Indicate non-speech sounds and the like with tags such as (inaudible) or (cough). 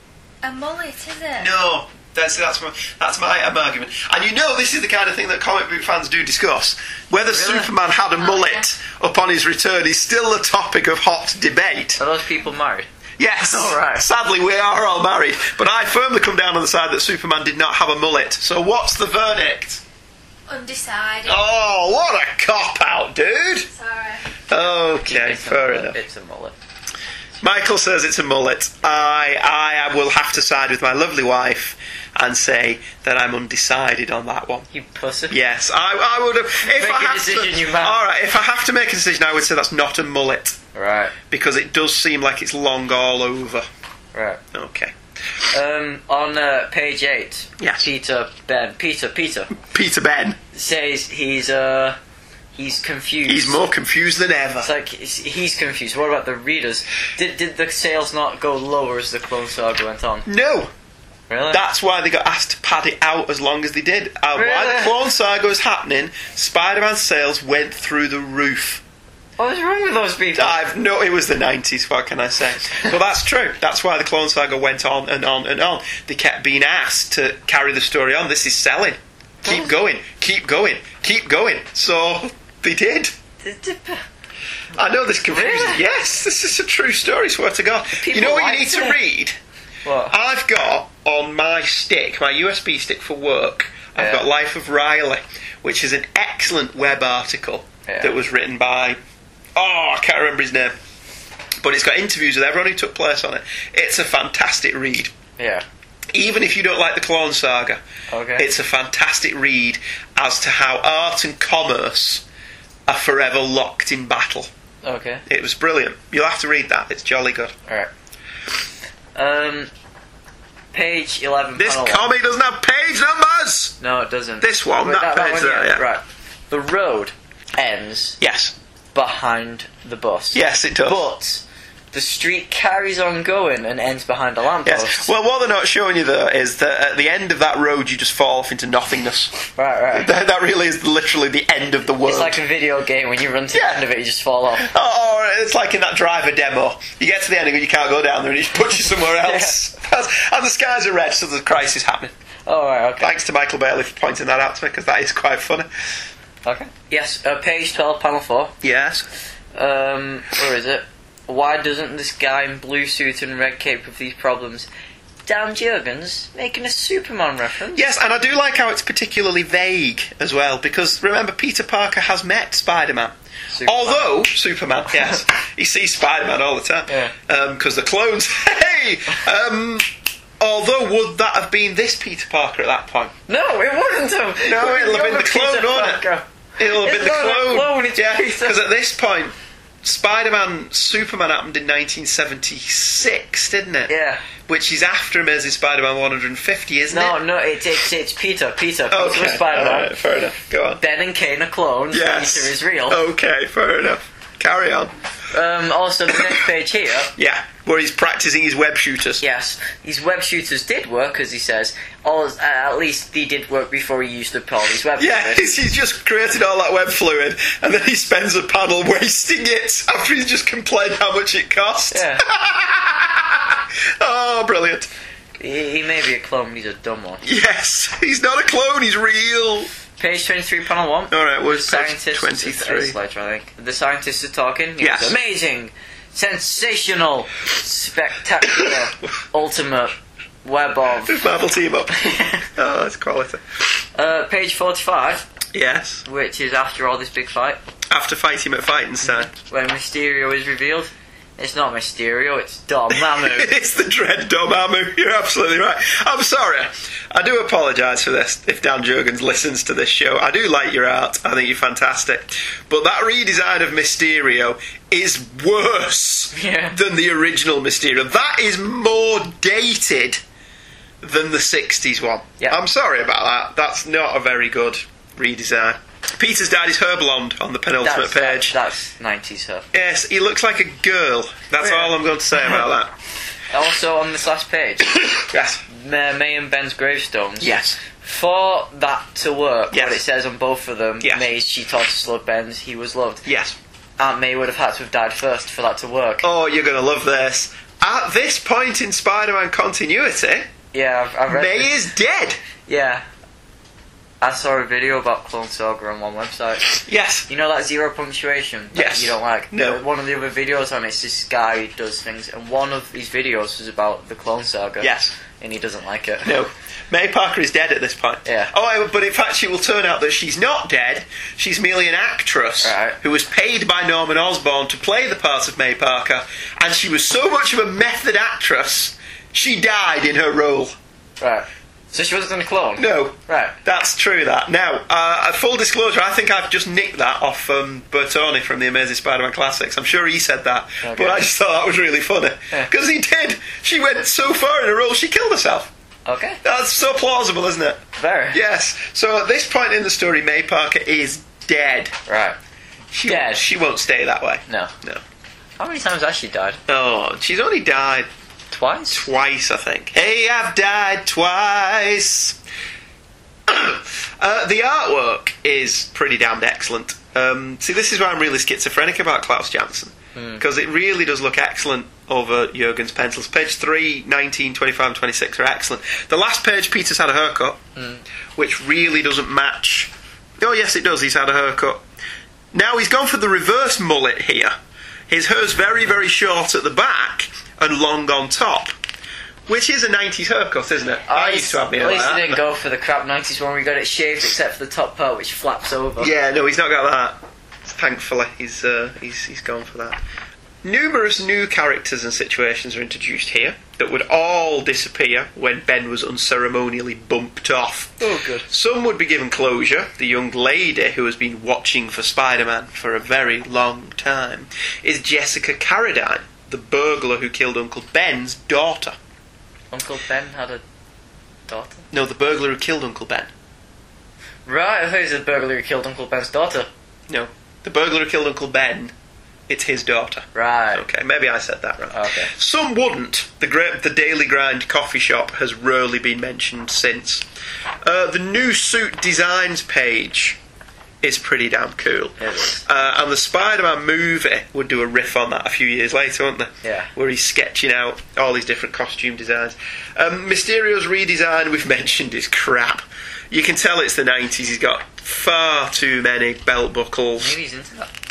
a mullet, is it? No. That's that's my that's my um, argument, and you know this is the kind of thing that comic book fans do discuss. Whether Superman had a mullet upon his return is still a topic of hot debate. Are those people married? Yes. All right. Sadly, we are all married, but I firmly come down on the side that Superman did not have a mullet. So what's the verdict? Undecided. Oh, what a cop out, dude! Sorry. Okay, It's a fair mullet. enough. It's a mullet. Michael says it's a mullet. I, I will have to side with my lovely wife and say that I'm undecided on that one. You pussy. Yes, I, I would have. If Make I a have decision, to, you man. All right, if I have to make a decision, I would say that's not a mullet Right. because it does seem like it's long all over. Right. Okay. Um, on uh, page eight, Peter Ben Peter Peter Peter Ben. says he's uh he's confused. He's more confused than ever. It's like it's- he's confused. What about the readers? Did did the sales not go lower as the Clone Saga went on? No, Really? That's why they got asked to pad it out as long as they did. And while the Really? Clone Saga was happening, Spider Man sales went through the roof. what was wrong with those people? I've no, it was the 90s, what can I say? But that's true. That's why the Clone Saga went on and on and on. They kept being asked to carry the story on. This is selling. Keep going, keep going, keep going. So they did. I know this confuses. Really? Yes, this is a true story, swear to God. you know what you liked need to it. read? What? I've got on my stick, my USB stick for work, I've Yeah. got Life of Riley, which is an excellent web article Yeah. that was written by. Oh, I can't remember his name. But it's got interviews with everyone who took place on it. It's a fantastic read. Yeah. Even if you don't like the Clone Saga, Okay. it's a fantastic read as to how art and commerce are forever locked in battle. okay. It was brilliant. You'll have to read that. It's jolly good. All right. Um, page eleven. This panel comic doesn't have page numbers. No, it doesn't. This one, Wait, that page there, yeah. Right. The road ends Yes. behind the bus. Yes, it does. But the street carries on going and ends behind a lamppost. Yes. Well, what they're not showing you though is that at the end of that road, you just fall off into nothingness. (laughs) Right, right. That, that really is literally the end of the world. It's like a video game when you run to the end of it, you just fall off. Oh, or it's like in that driver demo. You get to the end and you can't go down there, and it just puts you (laughs) somewhere else. That's- And the skies are red, so the crisis happening. Oh, right, okay. Thanks to Michael Bailey for pointing that out to me because that is quite funny. Okay. Yes, uh, page 12, panel 4. Yes. Um, where is it? Why doesn't this guy in blue suit and red cape with these problems, Dan Jurgens, making a Superman reference? Yes, and I do like how it's particularly vague as well because remember, Peter Parker has met Spider Man. Superman. Although (laughs) Superman, yes, he sees Spider Man all the time (laughs) Yeah. because the clones. Hey, um, Although, would that have been this Peter Parker at that point? No, it wouldn't have. No, it'll have been the clone, wouldn't it? It'll have It's been the not a clone. clone, it's yeah, Peter. because at this point, Spider-Man, Superman happened in 1976, didn't it? Yeah. Which is after Amazing Spider-Man 150, isn't No, it? no, it's it's it's Peter, Peter, Peter Okay. was Spider-Man. Alright, fair enough. Go on. Ben and Kane are clones. Yes. Oh. Peter is real. Okay, fair enough. Carry on. Um, also, the next page here. Yeah, where he's practicing his web shooters. Yes, his web shooters did work, as he says. Or uh, at least they did work before he used the Polly's web. Yeah, (laughs) shooters. he's, he's just created all that web fluid, and then he spends a paddle (laughs) wasting it after he's just complained how much it cost. Yeah. (laughs) oh, brilliant. He, he may be a clone, but he's a dumb one. Yes, he's not a clone, he's real. Page 23, panel 1. Alright, the where's page scientists, 23? it's later, I think. The scientists are talking. It's Yes. amazing, sensational, spectacular, (coughs) ultimate web of. Marvel team (laughs) up. oh, that's quality. Uh, page 45, Yes. which is after all this big fight, After fighting him at Fighting Time. when Mysterio is revealed. It's not Mysterio, it's Dom (laughs) Mamu. it's the dread Dormammu. You're absolutely right. I'm sorry. I do apologise for this. If Dan Jurgens listens to this show, I do like your art. I think you're fantastic. But that redesign of Mysterio is worse (laughs) Yeah. than the original Mysterio. That is more dated than the '60s one. Yeah. I'm sorry about that. That's not a very good redesign. Peter's dyed his hair blonde on the penultimate page. That's- That's 90s stuff. Yes, he looks like a girl. That's Yeah. all I'm going to say about that. (laughs) Also, on this last page, Yes. Ma- May and Ben's gravestones. Yes. For that to work, Yes. what it says on both of them, Yes. May's she taught us to love Ben's, he was loved. Yes. Aunt May would have had to have died first for that to work. Oh, you're going to love this. At this point in Spider Man continuity, Yeah, I've, I've read May this. is dead. Yeah. I saw a video about Clone Saga on one website. Yes. You know that zero punctuation that Yes. you don't like? No. One of the other videos on it's this guy who does things, and one of these videos was about the Clone Saga. Yes. And he doesn't like it. No. May Parker is dead at this point. Yeah. Oh, but in fact, she will turn out that she's not dead. She's merely an actress Right. who was paid by Norman Osborn to play the part of May Parker, and she was so much of a method actress, she died in her role. Right. So she wasn't a clone? No. Right. That's true. That now, uh, full disclosure, I think I've just nicked that off um, Bertoni from the Amazing Spider-Man classics. I'm sure he said that, Okay. but I just thought that was really funny Yeah. because he did. She went so far in a role, she killed herself. Okay. That's so plausible, isn't it? There. Yes. So at this point in the story, May Parker is dead. Right. She Dead. She won't stay that way. No. No. How many times has she died? Oh, she's only died Twice? twice, I think. Hey, I've died twice. uh, the artwork is pretty damned excellent. Um, see, this is why I'm really schizophrenic about Klaus Janssen because it really does look excellent over Jurgen's pencils. Page 3, 19, 25, and 26 are excellent. The last page, Peter's had a haircut, which really doesn't match. Oh, yes, it does. He's had a haircut. Now he's gone for the reverse mullet here. His hair's very, very short at the back and long on top, which is a 90s haircut, isn't it? I used to have me At like least that. I didn't go for the crap 90s one where we got it shaved except for the top part which flaps over. Yeah, no, he's not got that. Thankfully, he's uh, he's he's gone for that. Numerous new characters and situations are introduced here that would all disappear when Ben was unceremonially bumped off. Oh, good. Some would be given closure. The young lady who has been watching for Spider Man for a very long time is Jessica Carradine, the burglar who killed Uncle Ben's daughter. Uncle Ben had a daughter. No, the burglar who killed Uncle Ben. Right, I thought it was the burglar who killed Uncle Ben's daughter. No, the burglar who killed Uncle Ben. It's his daughter. Right. Okay, maybe I said that right. Okay. Some wouldn't. The gra- the Daily Grind coffee shop has rarely been mentioned since. Uh, the new suit designs page is pretty damn cool. It is. Uh, and the Spider-Man movie would do a riff on that a few years later, wouldn't they? Yeah. Where he's sketching out all these different costume designs. Um, Mysterio's redesign we've (laughs) mentioned is crap. You can tell it's the 90s. He's got far too many belt buckles. Maybe he's into that.